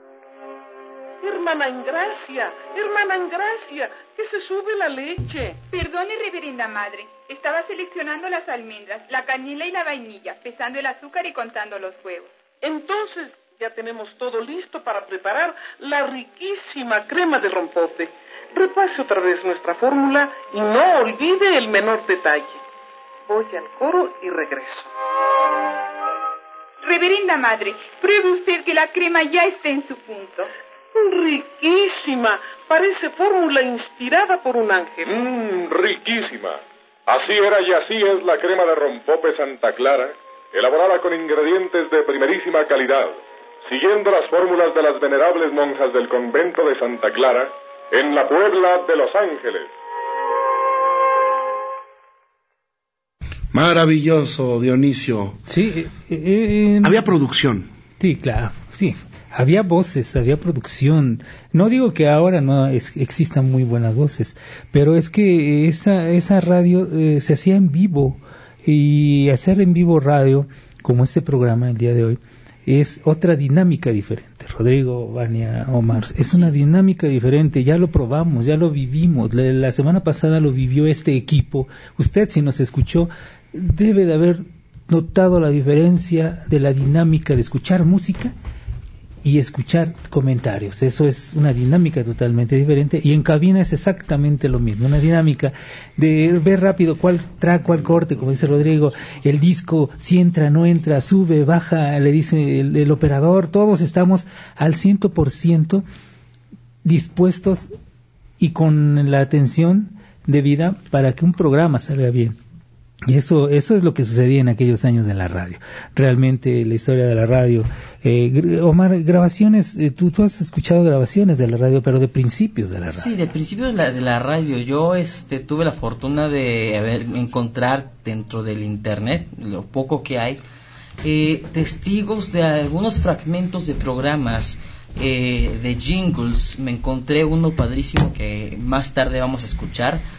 Que se sube la leche. Perdone, reverenda madre. Estaba seleccionando las almendras, la canela y la vainilla, pesando el azúcar y contando los huevos. Entonces, ya tenemos todo listo para preparar la riquísima crema de rompope. Repase otra vez nuestra fórmula y no olvide el menor detalle. Voy al coro y regreso. Reverenda madre, pruebe usted que la crema ya está en su punto. Riquísima. Parece fórmula inspirada por un ángel. Mmm, riquísima. Así era y así es la crema de rompope Santa Clara, elaborada con ingredientes de primerísima calidad, siguiendo las fórmulas de las venerables monjas del convento de Santa Clara, en la Puebla de Los Ángeles. Maravilloso, Dionisio. Sí, eh, eh, había producción. Sí, claro, sí había voces, había producción. No digo que ahora no existan muy buenas voces, pero es que esa, esa radio eh, se hacía en vivo y hacer en vivo radio, como este programa el día de hoy, es otra dinámica diferente. Rodrigo, Vania, Omar, es una dinámica diferente, ya lo probamos, ya lo vivimos. La, la semana pasada lo vivió este equipo. Usted, si nos escuchó, debe de haber notado la diferencia de la dinámica de escuchar música y escuchar comentarios. Eso es una dinámica totalmente diferente y en cabina es exactamente lo mismo, una dinámica de ver rápido cuál track, cuál corte, como dice Rodrigo, el disco, si entra, no entra, sube, baja, le dice el, operador, todos estamos al ciento por ciento dispuestos y con la atención debida para que un programa salga bien. Y eso, eso es lo que sucedía en aquellos años de la radio. Realmente la historia de la radio. Eh, Omar, grabaciones, eh, tú, tú has escuchado grabaciones de la radio, pero de principios de la radio. Sí, de principios de la, de la radio. Yo este, tuve la fortuna de encontrar dentro del Internet, lo poco que hay, eh, testigos de algunos fragmentos de programas eh, de jingles, me encontré uno padrísimo que más tarde vamos a escuchar.